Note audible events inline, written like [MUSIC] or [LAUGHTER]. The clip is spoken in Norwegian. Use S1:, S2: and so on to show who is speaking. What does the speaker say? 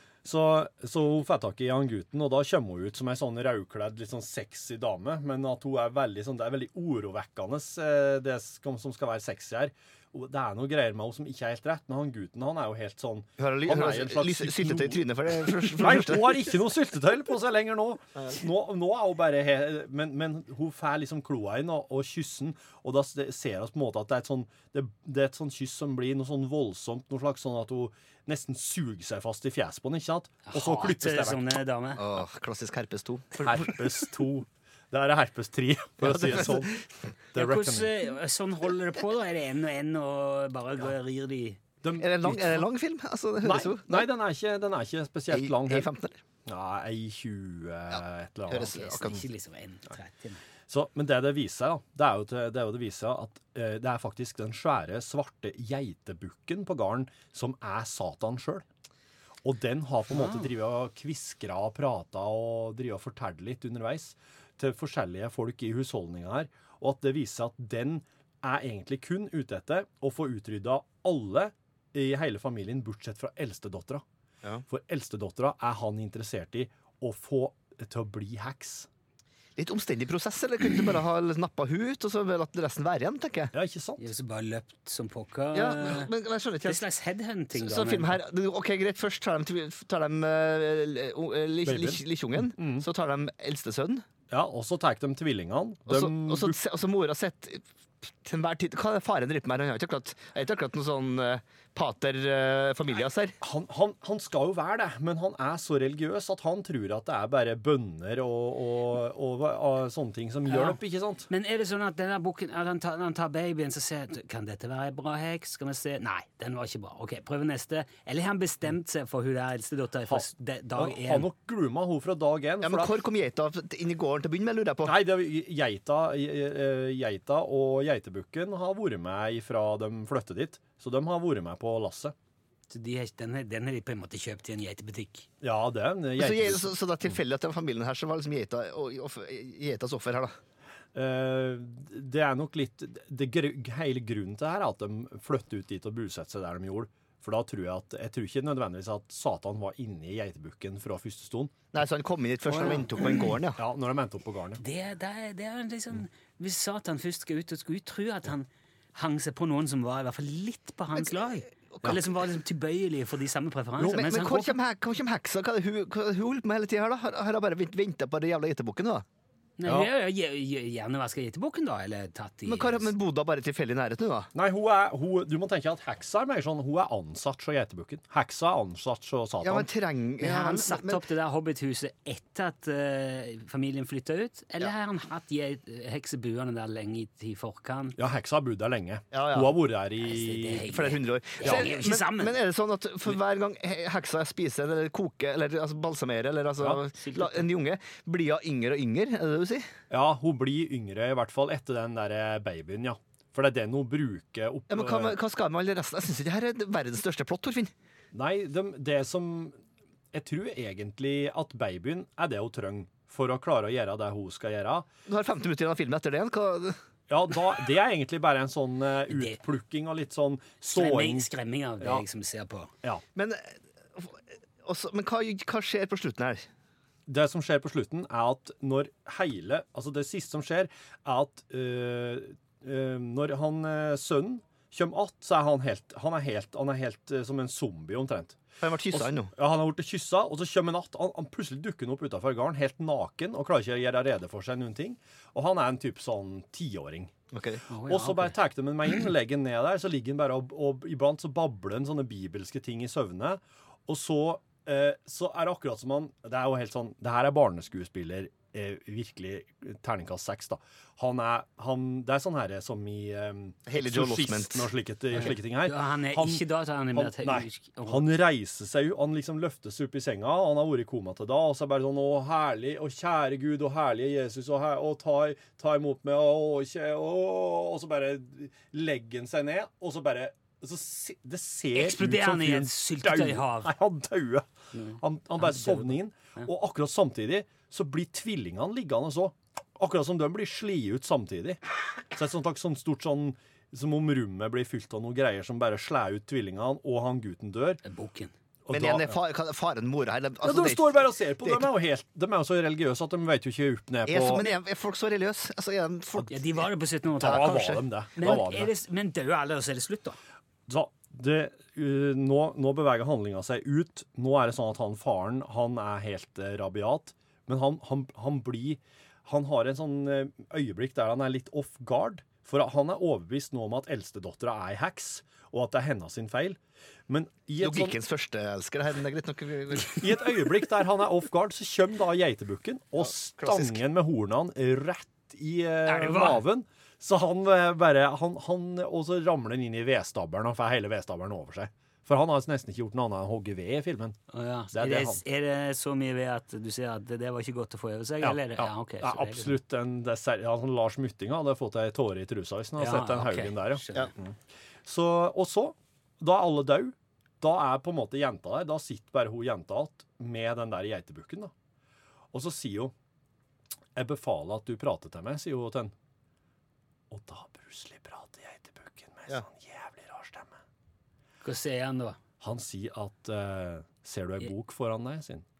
S1: Så, så hun får tak i han gutten, og da kommer hun ut som ei sånn rødkledd, litt sånn sexy dame. Men at hun er veldig sånn, det er veldig orovekkende, eh, det som, som skal være sexy her. Og det er noe greier med henne som ikke er helt rett, men han gutten han er jo helt sånn
S2: Hun har
S1: han er jo en slags
S2: lys- syltetøy i
S1: psykolog.
S2: trynet for det. For, for,
S1: Nei,
S2: det første.
S1: hun har ikke noe syltetøy på seg lenger nå. Nå, nå er hun bare he men, men hun får liksom kloa inn og, og kyssen, og da s- det- ser vi på en måte at det er et sånn det, det er et sånn kyss som blir noe sånn voldsomt, noe slags sånn at hun nesten suger seg fast i fjeset på den, ikke sant? Og så klippes det vekk.
S3: Sånne damer.
S2: Åh, klassisk herpes 2. For,
S1: Herpes 2. Det her er herpes 3, for å si det sånn. The
S3: Ja,
S1: Reckoning.
S3: hvordan, eh, sånn holder det på, da? Er det én og én, og bare går- rir de
S2: er, det en lang, er det en lang film? Altså, det
S1: Nei,
S2: høres jo
S1: nei den, er ikke, den er ikke spesielt lang.
S2: Ei- ei 15 eller?
S1: Nei, ei 20 et eller annet.
S2: Høres
S3: Det er
S2: akkurat
S1: sånn.
S3: Ikke liksom en 30.
S1: Så, men det det viser seg, da, det er jo, til, det er jo det viser seg at eh, det er faktisk den svære, svarte geitebukken på gården som er Satan sjøl. Og den har på en måte drevet og kviskra og prata og drevet og fortalt litt underveis til forskjellige folk i husholdninga her. Og at det viser seg at den er egentlig kun ute etter å få utrydda alle i hele familien, bortsett fra eldstedattera.
S2: Ja.
S1: For eldstedattera er han interessert i å få til å bli heks.
S2: Litt omstendig prosess, eller kunne du bare ha nappa hun ut, og så latt resten være igjen, tenker jeg.
S1: Ja, ikke sant?
S3: Hvis du bare løpt som pokker
S2: Ja,
S1: Eh.
S2: men, men jeg skjønner
S3: Det
S2: ikke
S3: er en
S2: helt.
S3: slags headhunting, da.
S2: Så
S3: men-
S2: filmen her, ok greit, Først tar de, tar de eh, l- o- eh, li-
S1: Babyen.
S2: li- lillejungen, så tar de eldstesønnen,
S1: Ja, Og så tar de tvillingene.
S2: og så-
S1: Dem
S2: og så og så mora sitt til enhver tid Hva er det faren driver med? her? Han er ikke akkurat, er ikke akkurat noen sånn eh, pater eh, familias her.
S1: han, han, han skal jo være det, men han er så religiøs at han tror at det er bare bønner og, og, og, og sånne ting som gjør det opp, ikke sant?
S3: Men er det sånn at denne boken, at han tar, han tar babyen så ser han, Kan dette være ei bra heks? Skal vi se Nei, den var ikke bra. Ok, prøv neste. Eller har han bestemt seg for hun der eldstedattera fra s- de-
S1: Han
S3: dag
S1: han har
S3: én?
S1: nok gluma hun fra dag én. for
S2: Ja, men
S1: at-
S2: Hvor kom geita inn i gården til å begynne med, lurer jeg på?
S1: Nei, det, er geita, eh, geita og geitebukken har vært med fra de flyttet dit. Så de har vært med på lasset.
S3: Så de har- Den har den har de på en måte kjøpt i en geitebutikk.
S1: Ja, det er en
S2: Så,
S1: geite...
S2: jeg- så, så det er tilfeldig at den familien her så var liksom geita, og, og, geitas offer her, da.
S1: Eh, det er nok litt det, gr- Hele grunnen til det her er at de flytter ut dit og bosetter seg der de gjorde. For da tror jeg at Jeg tror ikke nødvendigvis at Satan var inni geitebukken fra første stund.
S2: Nei, så han kom inn hit først
S3: Å,
S2: når
S3: ja.
S2: han inntok på den gården, ja.
S1: Ja, når de endte opp på gården.
S3: Det, det, er- det er en liksom Hvis Satan først skal ut, så skulle vi tro at han hang seg på noen som var i hvert fall litt på hans lag. Eller som var liksom tilbøyelige for de samme preferansene.
S2: Men,
S3: mens
S2: men
S3: han
S2: hvor
S3: går-
S2: kommer kom heksa? Hva er det hun, hva er det hun holder på med hele tida her, da? Har- Har hun bare venta på den jævla geitebukken, da?
S3: Nei,
S1: Ja.
S3: ja. ja, ja, Gjerne vaska geitebukken, da. Eller tatt i
S2: Men, hva, men bodde hun bare tilfeldig i nærheten, hun, da?
S1: Nei, hun er, hun, du må tenke at heksa er mer sånn Hun er ansatt hos geitebukken. Heksa er ansatt hos Satan.
S2: Ja, men treng...
S3: Men
S2: Ja,
S3: Har han
S2: men-
S3: satt
S2: men-
S3: opp det der hobbithuset etter at eh, familien flytta ut? Eller har han hatt de eh, heksebuene der lenge i i forkant? Altså,
S1: Ja, heksa har bodd der lenge.
S2: Ja, ja.
S1: Hun har vært der i
S3: Det er
S2: Flere hundre år. Så,
S3: Ja, de er jo ikke
S2: men,
S3: sammen.
S2: men er det sånn at for hver gang he- heksa spiser eller koker eller altså, balsamerer eller altså, la, en junge, blir hun yngre og yngre? Er det det du sier?
S1: Ja, hun blir yngre, i hvert fall etter den der babyen, ja. For det er den hun bruker opp...
S2: Ja, men hva, hva skal vi med alle resten? Jeg syns ikke det her er verdens største plott, Torfinn.
S1: Nei, det, det som Jeg tror egentlig at babyen er det hun trenger for å klare å gjøre det hun skal gjøre.
S2: Du har 50 minutter igjen av filmen etter det igjen. Hva
S1: Ja, da, Det er egentlig bare en sånn eh,
S3: Det-
S1: utplukking og litt sånn såing.
S3: Skremming, skremming av det
S1: Ja.
S3: jeg som ser på.
S1: Ja.
S2: Men, eh, også, men hva, hva skjer på slutten her?
S1: det som skjer på slutten, er at når hele Altså, det siste som skjer, er at øh, øh, når han øh, sønnen kommer att, så er han helt Han er helt, han er helt øh, som en zombie, omtrent.
S2: Har han vært
S1: Og så-
S2: kyssa ennå?
S1: Ja, han har blitt kyssa, og så kommer han att. Han, han plutselig dukker han opp utafor gården, helt naken, og klarer ikke å gjøre rede for seg noen ting. Og han er en type sånn tiåring.
S2: Okay.
S3: Å, ja,
S1: Og så
S3: ok.
S1: bare tar de meg inn, [CLEARS THROAT] legger den ned der, så ligger den bare og, og iblant så babler den sånne bibelske ting i søvne. Og så, eh, så er det akkurat som han Det er jo helt sånn Det her er barneskuespiller. Eh, virkelig terningkast seks, da. Han er han, Det er sånn her som i eh,
S2: Hele Joel
S1: Exorcisten
S2: Osment.
S1: og slike, slike ting her.
S3: Ja, han er ikke dataanimert.
S1: han, nei, han reiser seg jo, han liksom løftes opp i senga, og han har vært i koma til da, og så er det bare sånn Å, herlig, å kjære Gud, og herlige Jesus, og, her, og ta, ta imot meg, og, kjæ- å, og så bare legger han seg ned, og så bare så se, Det ser
S3: Eksploderer han i et syltetøyhav.
S1: Nei, han dauer. Han, han bare sovner inn, og akkurat samtidig så blir tvillingene liggende så. Akkurat som de blir sliet ut samtidig. Så et sånt, slags sånn stort sånn Som om rommet blir fylt av noen greier som bare slår ut tvillingene, og han gutten dør.
S3: Boken.
S1: Og
S2: Men
S1: da-
S2: igjen, det er far, hva- faren mora her det-
S1: ja,
S2: altså,
S1: De
S2: det er-
S1: står bare og ser på. De
S2: det er
S1: er jo, helt, de er jo så religiøse at de vet jo ikke opp ned
S2: er,
S1: på
S2: men er, er folk så religiøse? Altså, er de folk,
S3: Ja, de var det på
S1: Da
S3: 1700-tallet.
S1: var
S2: kanskje.
S1: de det. Da var
S3: Men,
S1: de
S3: er
S1: det.
S3: det- men døde alle, og så er det slutt, da?
S1: Så det uh, nå, nå beveger handlinga seg ut. Nå er det sånn at han faren han er helt eh, rabiat, men han, han, han blir Han har en sånn eh, øyeblikk der han er litt off guard. For han er overbevist nå om at eldstedattera er ei heks, og at det er hennes sin feil. Men i et sånn
S2: Logikkens førsteelsker her, men det er greit nok. vi-
S1: [LAUGHS]
S2: vi-
S1: I et øyeblikk der han er off guard, så kommer da geitebukken og
S2: klassisk.
S1: stangen med hornene rett i eh,
S3: Elva.
S1: maven. Så han eh, bare han, han, Og så ramler han inn i vedstabelen og får hele vedstabelen over seg. For han har nesten ikke gjort noe annet enn å hogge ved i filmen.
S3: Å, ja.
S1: Det er
S3: er,
S1: det
S3: det, er det så mye ved at du ser at det, det var ikke godt å få over seg? eller? er det- ja, ok,
S1: det er
S3: så det er liksom-
S1: absolutt en det er seri- ja, sånn Lars Myttinga hadde fått ei tåre i trusa hvis han hadde
S3: Ja,
S1: sett den
S3: ok,
S1: haugen der, ja.
S3: skjønner.
S2: Ja.
S1: Så, og så, da er alle døde, da er på en måte jenta der. Da sitter bare hun jenta igjen med den der geitebukken. da. Og så sier hun 'Jeg befaler at du prater til meg', sier hun til henne. Og da plutselig prater geitebukken med en
S2: Ja.
S1: sånn jævlig rar stemme.
S3: Hva sier han da?
S1: Han sier at eh, Ser du ei bok foran deg? sier han.